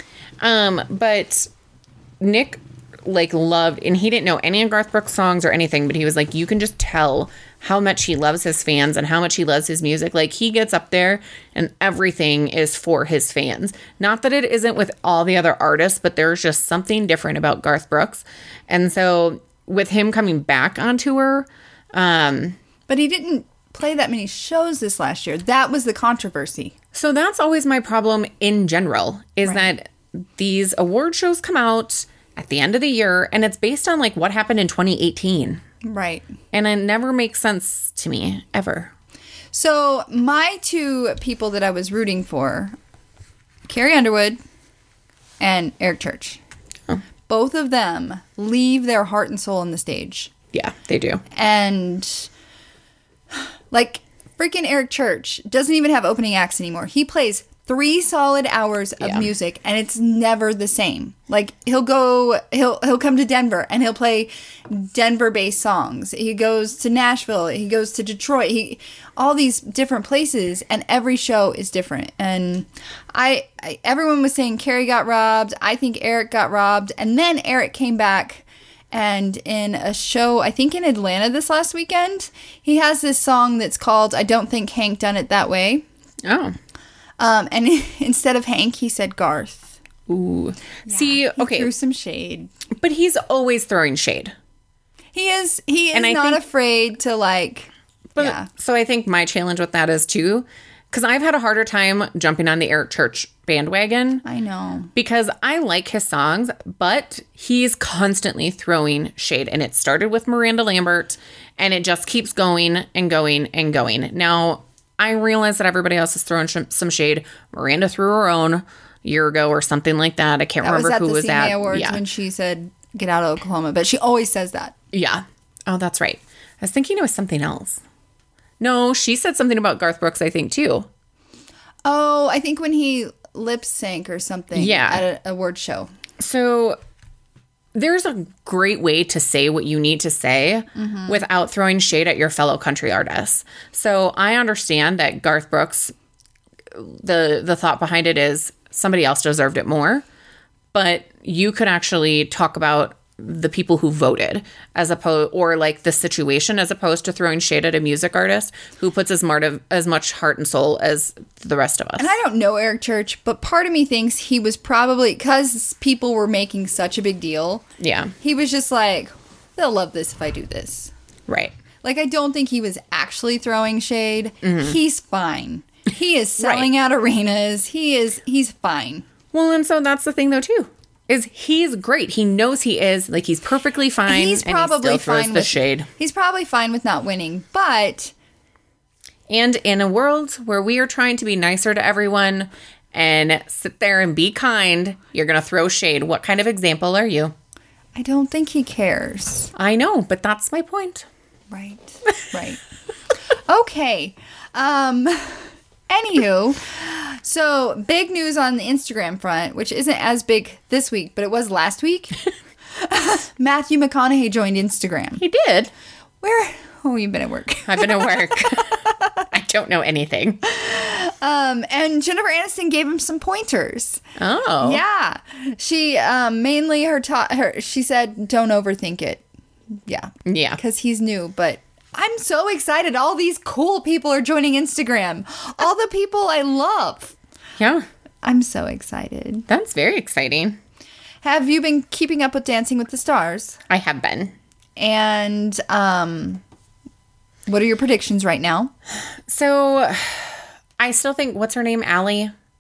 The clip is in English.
Um, but Nick like loved, and he didn't know any of Garth Brooks songs or anything, but he was like, you can just tell how much he loves his fans and how much he loves his music. Like he gets up there, and everything is for his fans. Not that it isn't with all the other artists, but there's just something different about Garth Brooks, and so with him coming back on tour, um, But he didn't play that many shows this last year. That was the controversy. So that's always my problem in general is Right. that these award shows come out at the end of the year and it's based on like what happened in 2018. Right. And it never makes sense to me ever. So my two people that I was rooting for, Carrie Underwood and Eric Church. Both of them leave their heart and soul on the stage. Yeah, they do. And like freaking Eric Church doesn't even have opening acts anymore. He plays 3 solid hours of Yeah. music and it's never the same. Like he'll go he'll he'll come to Denver and he'll play Denver-based songs. He goes to Nashville, he goes to Detroit, he all these different places and every show is different. And I, I everyone was saying Carrie got robbed, I think Eric got robbed, and then Eric came back and in a show, I think in Atlanta this last weekend, he has this song that's called I Don't Think Hank Done It That Way. Oh. Um, and instead of Hank, he said Garth. Ooh. See, okay, Through some shade. but he's always throwing shade. He is he is And I not think- afraid to like But yeah. so I think my challenge with that is too cuz I've had a harder time jumping on the Eric Church bandwagon I know. because I like his songs, but he's constantly throwing shade. And it started with Miranda Lambert and it just keeps going and going and going. Now, I realize that everybody else is throwing sh- some shade. Miranda threw her own a year ago or something like that. I can't That was remember at who the was CMA at. Awards yeah. when she said get out of Oklahoma, but she always says that. yeah. Oh, that's right. I was thinking it was something else. No, she said something about Garth Brooks, I think, too. Oh, I think when he lip sync or something Yeah. at an award show. So there's a great way to say what you need to say without throwing shade at your fellow country artists. So I understand that Garth Brooks the the thought behind it is somebody else deserved it more, but you could actually talk about the people who voted as opposed or like the situation as opposed to throwing shade at a music artist who puts as much of as much heart and soul as the rest of us. And I don't know Eric Church, but part of me thinks he was probably because people were making such a big deal. yeah. He was just like, they'll love this if I do this. Right. Like, I don't think he was actually throwing shade. Mm-hmm. He's fine. He is selling out arenas. He is, he's fine. Well, and so that's the thing though too. Is he's great. He knows he is. Like he's perfectly fine. he's and he still probably throws fine the with shade. He's probably fine with not winning, but And in a world where we are trying to be nicer to everyone and sit there and be kind, you're gonna throw shade. What kind of example are you? I don't think he cares. I know, but that's my point. Right. Right. okay. Um anywho, so big news on the Instagram front, which isn't as big this week, but it was last week. Matthew McConaughey joined Instagram. He did. Where Oh, you've been at work. I've been at work. I don't know anything. Um, and Jennifer Aniston gave him some pointers. Oh. Yeah, she um, mainly her taught her. She said, "Don't overthink it." Yeah, Yeah. because he's new. But I'm so excited! All these cool people are joining Instagram. All the people I love. Yeah. I'm so excited. That's very exciting. Have you been keeping up with Dancing with the Stars? I have been. And um, what are your predictions right now? So I still think what's her name, Allie.